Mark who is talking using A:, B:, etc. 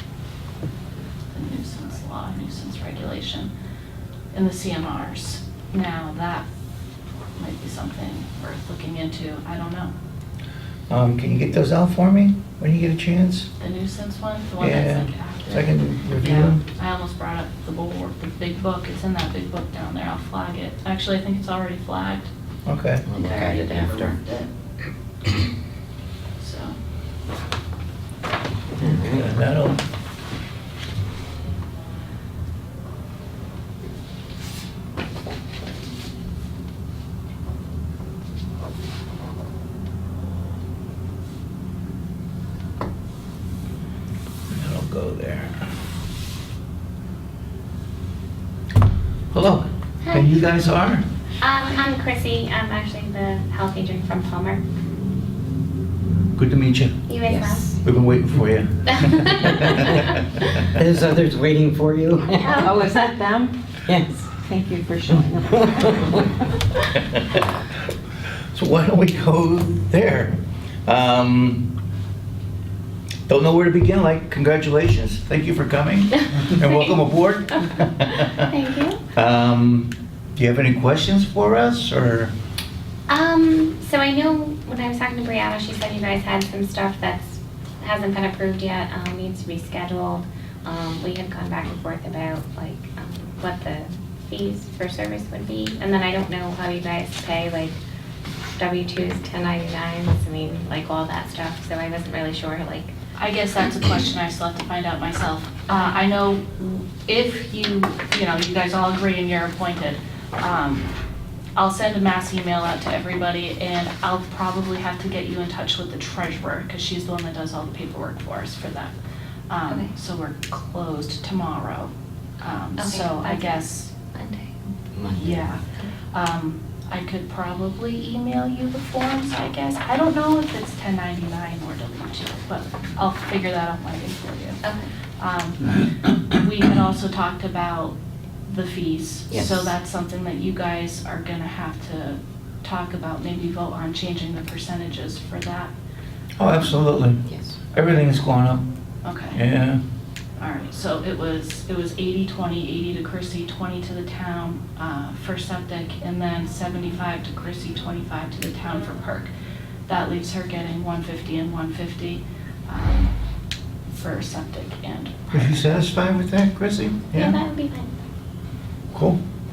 A: the nuisance law, nuisance regulation, and the CMRs. Now, that might be something worth looking into, I don't know.
B: Um, can you get those out for me when you get a chance?
A: The nuisance one, the one that's like active.
B: So I can review
A: Yeah,
B: them?
A: I almost brought up the board, the big book, it's in that big book down there, I'll flag it. Actually, I think it's already flagged.
B: Okay.
C: we'll look at it after.
A: So,
C: All right.
B: And That'll, that'll go there. Hello,
D: Hi.
B: and you guys are?
D: Um, I'm Chrissy. I'm actually the health agent from Palmer.
B: Good to meet you.
D: You guys
C: Yes.
B: We've been waiting for you.
C: There's others waiting for you.
E: Oh, is that them?
C: Yes.
E: Thank you for showing up.
B: So why don't we go there? Um, don't know where to begin, like, congratulations, thank you for coming, and welcome aboard.
D: Thank you.
B: Um, do you have any questions for us, or?
D: Um, so I know when I was talking to Brianna, she said you guys had some stuff that's hasn't been approved yet, um, needs to be scheduled. Um, we had gone back and forth about like um, what the fees for service would be, and then I don't know how you guys pay like W twos, ten ninety nines. I mean, like all that stuff. So I wasn't really sure like
A: I guess that's a question I still have to find out myself. Uh, I know if you, you know, you guys all agree and you're appointed, um, I'll send a mass email out to everybody and I'll probably have to get you in touch with the treasurer because she's the one that does all the paperwork for us for that.
D: Okay.
A: Um, so we're closed tomorrow. Um,
D: Okay,
A: so I
D: okay.
A: guess,
D: Monday.
A: yeah. Um, I could probably email you the forms, I guess. I don't know if it's ten ninety-nine or W two, but I'll figure that out later for you.
D: Okay.
A: Um, We had also talked about the fees.
C: Yes.
A: So that's something that you guys are gonna have to talk about, maybe vote on changing the percentages for that.
B: Oh, absolutely,
C: Yes.
B: everything is going up,
A: Okay,
B: yeah,
A: all right, so it was, it was 80, 20, 80 to Chrissy, 20 to the town uh, for septic, and then 75 to Chrissy, 25 to the town for perk. That leaves her getting 150 and 150 um, for septic and
B: are you
A: perk.
B: satisfied with that, Chrissy?
D: Yeah, that would be fine.
B: Cool,